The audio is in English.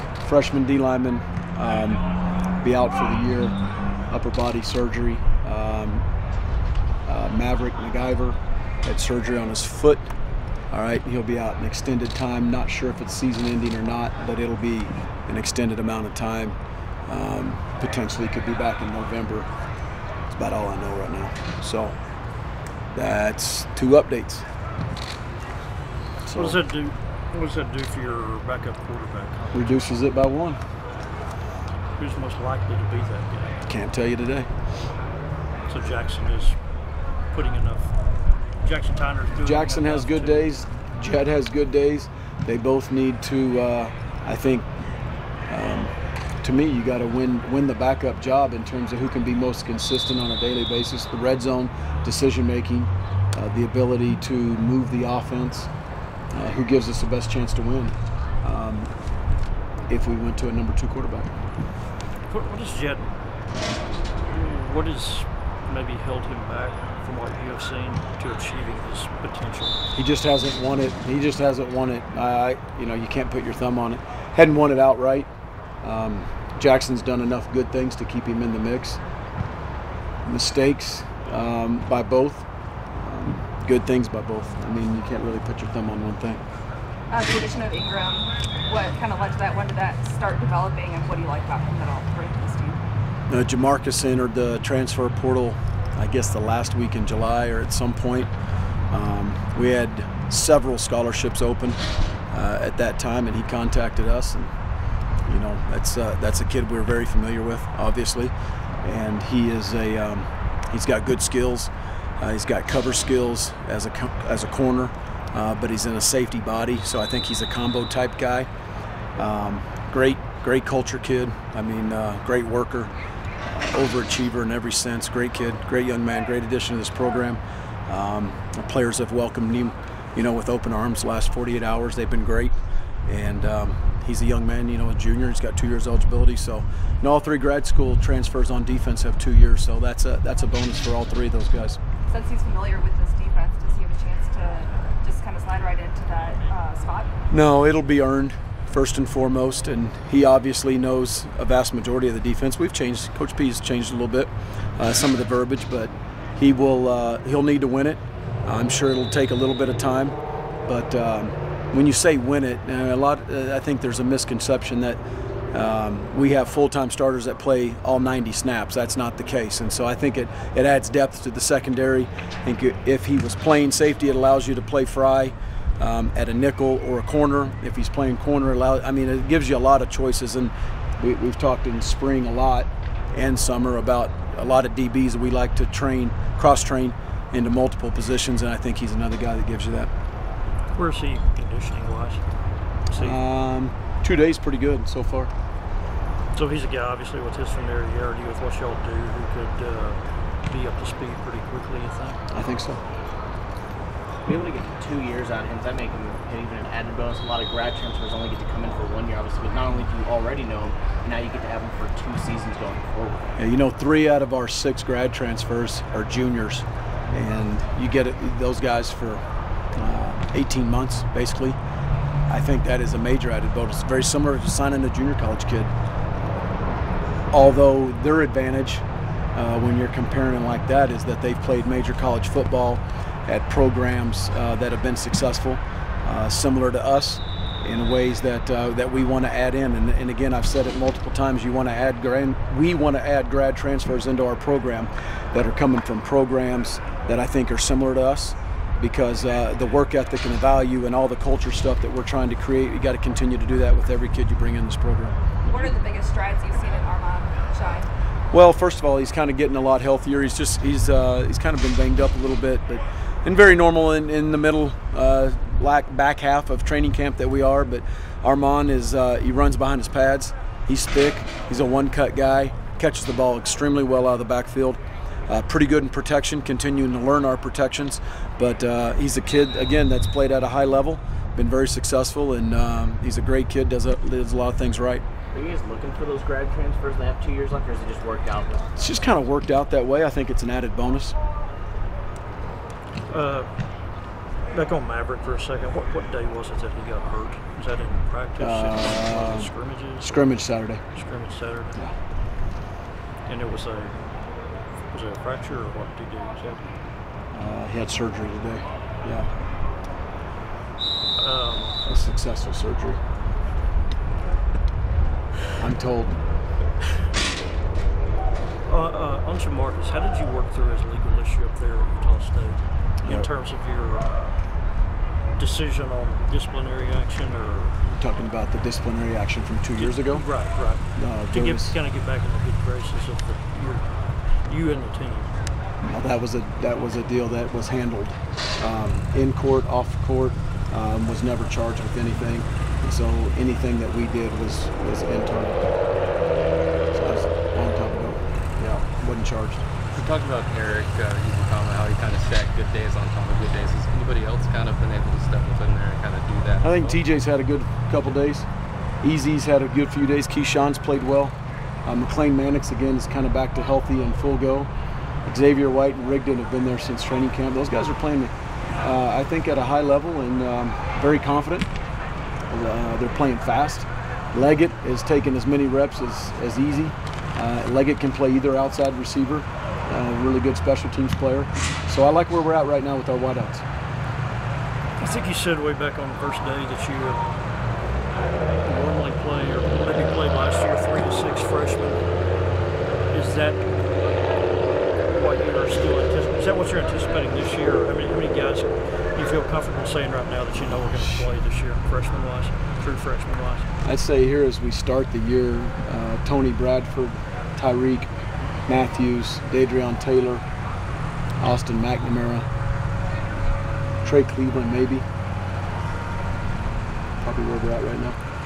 freshman D lineman, um, be out for the year, upper body surgery. Um, uh, Maverick McIvor had surgery on his foot. All right, he'll be out an extended time. Not sure if it's season ending or not, but it'll be an extended amount of time. Um, potentially could be back in November. That's about all I know right now. So that's two updates. So what does that do? What does that do for your backup quarterback? Reduces it by one. Who's most likely to be that guy? Can't tell you today. So Jackson is putting enough. Jackson Tyner's doing. Jackson has good too. days. Jett has good days. They both need to. Uh, I think. To me, you got to win win the backup job in terms of who can be most consistent on a daily basis. The red zone decision making, uh, the ability to move the offense, uh, who gives us the best chance to win. Um, if we went to a number two quarterback. What, what is Jett? What has maybe held him back from what you have seen to achieving his potential? He just hasn't won it. He just hasn't won it. I, you know, you can't put your thumb on it. Hadn't won it outright. Um, Jackson's done enough good things to keep him in the mix. Mistakes um, by both, um, good things by both. I mean, you can't really put your thumb on one thing. Uh, the addition of Ingram, what kind of led to that? When did that start developing, and what do you like about him that all bring to this team? Uh, Jamarcus entered the transfer portal, I guess, the last week in July or at some point. Um, we had several scholarships open uh, at that time, and he contacted us. And you know, that's uh, that's a kid we're very familiar with, obviously, and he is a um, he's got good skills. Uh, he's got cover skills as a as a corner, uh, but he's in a safety body, so I think he's a combo type guy. Um, great great culture kid. I mean, uh, great worker, overachiever in every sense. Great kid, great young man, great addition to this program. Um, players have welcomed him, you know, with open arms. Last 48 hours, they've been great, and um, he's a young man, you know, a junior. He's got two years eligibility. So, and all three grad school transfers on defense have two years. So that's a that's a bonus for all three of those guys. Since he's familiar with this defense, does he have a chance to just kind of slide right into that uh, spot? No, it'll be earned first and foremost, and he obviously knows a vast majority of the defense. We've changed. Coach P has changed a little bit, uh, some of the verbiage, but he will. Uh, he'll need to win it. I'm sure it'll take a little bit of time, but. Um, when you say win it, a lot. Uh, I think there's a misconception that um, we have full-time starters that play all 90 snaps. That's not the case, and so I think it, it adds depth to the secondary. I think if he was playing safety, it allows you to play Frye um, at a nickel or a corner. If he's playing corner, allow. I mean, it gives you a lot of choices, and we, we've talked in spring a lot and summer about a lot of DBs that we like to train, cross-train into multiple positions, and I think he's another guy that gives you that. Where's he conditioning wise? See, Um, two days, pretty good so far. so he's a guy obviously with his familiarity with what y'all do who could uh, be up to speed pretty quickly. You think? I think so. Be able to get two years out of him, does that make him even an added bonus? A lot of grad transfers only get to come in for one year, obviously, but not only do you already know him, now you get to have him for two seasons going forward. Yeah, you know, three out of our six grad transfers are juniors, and you get it, those guys for uh, 18 months, basically. I think that is a major added bonus. Very similar to signing a junior college kid. Although their advantage uh, when you're comparing them like that is that they've played major college football at programs uh, that have been successful, uh, similar to us, in ways that uh, that we want to add in. And, and again, I've said it multiple times. You want to add grad, we want to add grad transfers into our program that are coming from programs that I think are similar to us because uh, the work ethic and the value and all the culture stuff that we're trying to create, you got to continue to do that with every kid you bring in this program. What are the biggest strides you've seen in Armand Shyne? Well, first of all, he's kind of getting a lot healthier. He's just he's uh, he's kind of been banged up a little bit, but and very normal in, in the middle uh, back, back half of training camp that we are. But Armand is uh, he runs behind his pads. He's thick. He's a one-cut guy. Catches the ball extremely well out of the backfield. Uh, pretty good in protection, continuing to learn our protections. But uh, he's a kid again that's played at a high level, been very successful, and um, he's a great kid. Does a, does a lot of things right. Are you guys looking for those grad transfers and they have two years left, or has it just worked out well? It's just kind of worked out that way. I think it's an added bonus. Uh, back on Maverick for a second. What what day was it that he got hurt? Was that in practice? Uh, scrimmages? Scrimmage Saturday. Scrimmage Saturday. Yeah. And it was a was it a fracture or what did he do? Uh, he had surgery today. Yeah, Um, a successful surgery. I'm told. uh, uh, on Jamarcus, how did you work through his legal issue up there at Utah State in Yeah. terms of your decision on disciplinary action or Talking about the disciplinary action from two years ago. Right, right. Uh, to get was- kind of get back in the good graces of the, your, you and the team. Well, that was a that was a deal that was handled um, in court, off court. Um, was never charged with anything, and so anything that we did was was internal. So that was a long time ago. Yeah, wasn't charged. We talked about Eric uh, Ezukanma, how he kind of stacked good days on top of good days. Has anybody else kind of been able to step up in there and kind of do that? I think? TJ's had a good couple days. Easy's had a good few days. Keyshawn's played well. Uh, McLane Mannix again is kind of back to healthy and full go. Xavier White and Rigdon have been there since training camp. Those guys are playing, uh, I think, at a high level and um, very confident. Uh, they're playing fast. Leggett is taking as many reps as, as easy. Uh, Leggett can play either outside receiver, uh, really good special teams player. So I like where we're at right now with our wideouts. I think you said way back on the first day that you would normally play, or maybe played last year, three to six freshmen. Is that what you're still anticipating? Is that what you're anticipating this year? I mean, how many guys you feel comfortable saying right now that you know we're going to play this year, freshman wise, true freshman wise? I'd say here as we start the year, uh, Tony Bradford, Tyrique Matthews, Dadrion Taylor, Austin McNamara, Trey Cleveland, maybe. Probably where we're at right now.